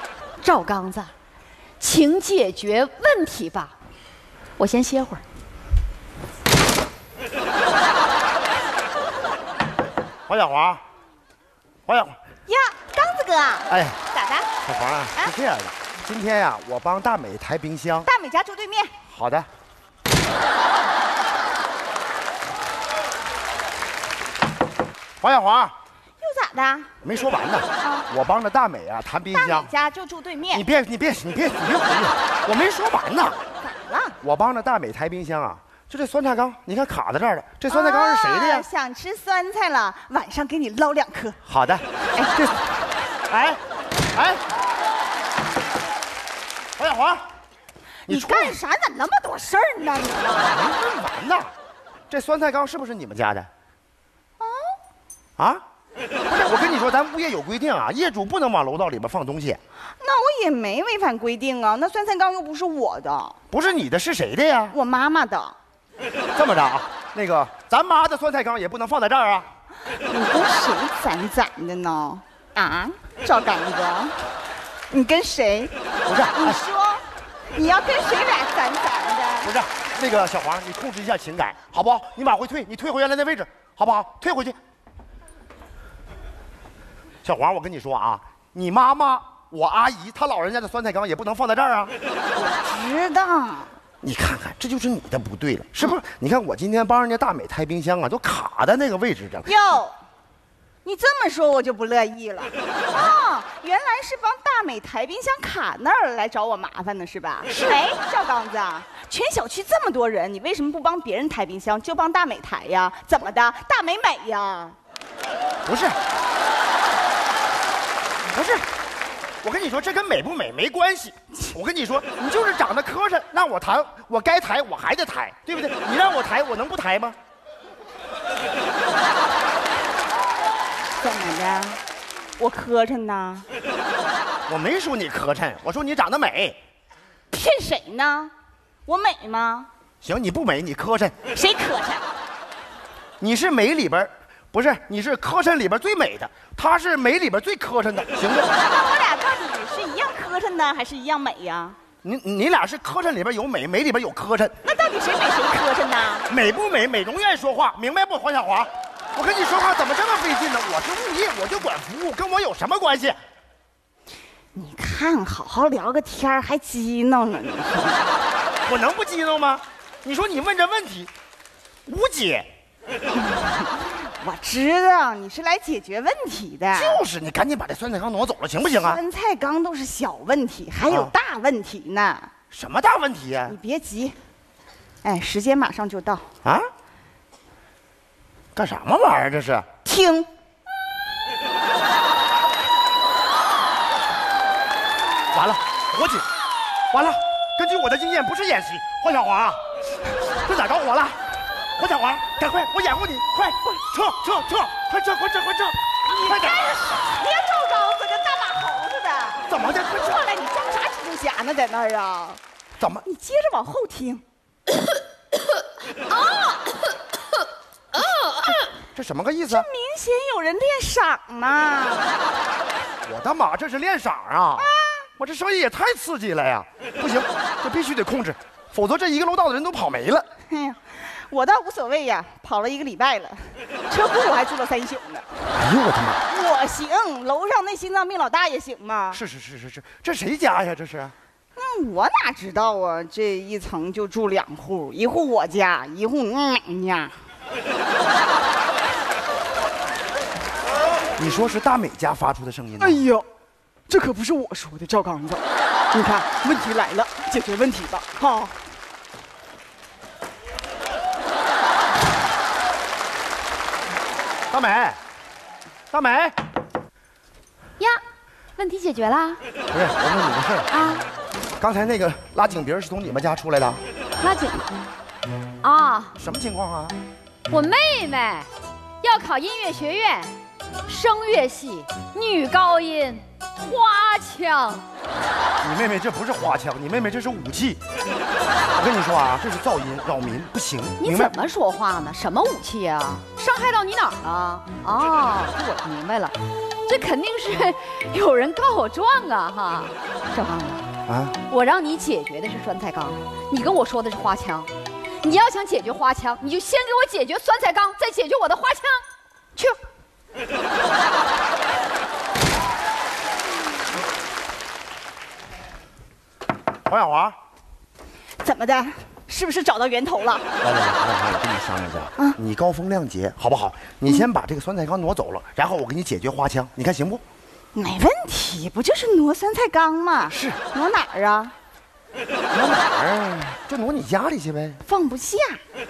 赵刚子，请解决问题吧，我先歇会儿。黄小华，黄小华，呀，刚子哥，哎，咋的？小黄啊，是这样的，今天呀、我帮大美抬冰箱。大美家住对面，好的。黄小华，又咋的？没说完呢，我帮着大美啊抬冰箱大美。家就住对面你面，别，你别，你别，你别回去，我没说完呢。咋了？我帮着大美抬冰箱啊，就这酸菜缸，你看卡在这儿了。这酸菜缸是谁的呀啊？想吃酸菜了，晚上给你捞两颗。好的，哎，这，哎，哎，王小华，你干啥？咋那么多事儿呢？你没问完呢。这酸菜缸是不是你们家的？啊？不是，我跟你说，咱物业有规定啊，业主不能往楼道里边放东西，那我也没违反规定啊。那酸菜缸又不是我的，不是你的是谁的呀？我妈妈的。这么着啊，那个咱妈的酸菜缸也不能放在这儿啊。你跟谁攒攒的呢？啊，赵刚哥，你跟谁？不是，你哎，说，你要跟谁俩散散的？不是，那个小黄，你控制一下情感，好不好？你往回退，你退回原来那位置，好不好？退回去。小黄，我跟你说啊，你妈妈、我阿姨，她老人家的酸菜缸也不能放在这儿啊。我知道。你看看，这就是你的不对了，是不是？你看我今天帮人家大美抬冰箱啊，都卡在那个位置上。哟，你这么说我就不乐意了。哦，原来是帮大美抬冰箱卡那儿来找我麻烦呢，是吧？哎，赵刚子，全小区这么多人，你为什么不帮别人抬冰箱，就帮大美抬呀？怎么的？大美美呀？不是，不是，我跟你说，这跟美不美没关系。我跟你说，你就是长得磕碜，让我抬，我该抬我还得抬，对不对？你让我抬，我能不抬吗？我磕碜呐？我没说你磕碜，我说你长得美。骗谁呢？我美吗？行，你不美，你磕碜。谁磕碜？你是美里边儿，不是，你是磕碜里边最美的，她是美里边最磕碜的，行不？那我俩到底是一样磕碜呢，还是一样美呀？你你俩是磕碜里边有美，美里边有磕碜，那到底谁美谁磕碜呢？美不美？美容院说话，明白不？黄小华，我跟你说话怎么这么费劲呢？我是物业，我就管服务，跟我有什么关系？你看，好好聊个天儿还激闹呢你。我能不激动吗？你说你问这问题，无解。我知道你是来解决问题的。就是你赶紧把这酸菜缸挪走了，行不行啊？酸菜缸都是小问题，还有啊大问题呢。什么大问题呀、你别急，哎，时间马上就到，啊？干什么玩意儿这是？听。完了，火警！完了，根据我的经验，不是演习。黄小华，这咋着火了？黄小华，赶快，我掩护你，快，快撤撤撤，快撤快撤快撤，你快点！别赵刚子跟大马猴似的，怎么的？快撤！过来，你装啥蜘蛛侠呢？在那儿啊？怎么？你接着往后听。这什么个意思？这明显有人练嗓呢。我的妈，这是练嗓啊！啊我这声音也太刺激了呀！不行，这必须得控制，否则这一个楼道的人都跑没了。哎呀，我倒无所谓呀，跑了一个礼拜了，车库我还住了三宿呢。哎呦我的妈！我行，楼上那心脏病老大爷行吗？是是是是是，这谁家呀？这是？那我哪知道啊？这一层就住两户，一户我家，一户你家。你说是大美家发出的声音？哎呦，这可不是我说的，赵刚子。你看，问题来了，解决问题吧，哈。大美，大美，呀，问题解决了不是，我问你个事儿，啊！刚才那个拉井别是从你们家出来的，拉紧啊！什么情况啊？我妹妹要考音乐学院，声乐系，女高音，花腔。你妹妹这不是花腔，你妹妹这是武器。我跟你说啊，这是噪音扰民，不行，你怎么说话呢？什么武器啊？伤害到你哪儿了？啊，我明白了，这肯定是有人告我状啊！哈，小刚子，啊，我让你解决的是酸菜缸，你跟我说的是花腔。你要想解决花腔，你就先给我解决酸菜缸，再解决我的花腔。去，黄小华，怎么的？是不是找到源头了？来来来我跟你商量一下，你高风亮节好不好？你先把这个酸菜缸挪走了，然后我给你解决花腔，你看行不？没问题，不就是挪酸菜缸吗？是挪哪儿啊？挪哪儿？就挪你家里去呗，放不下，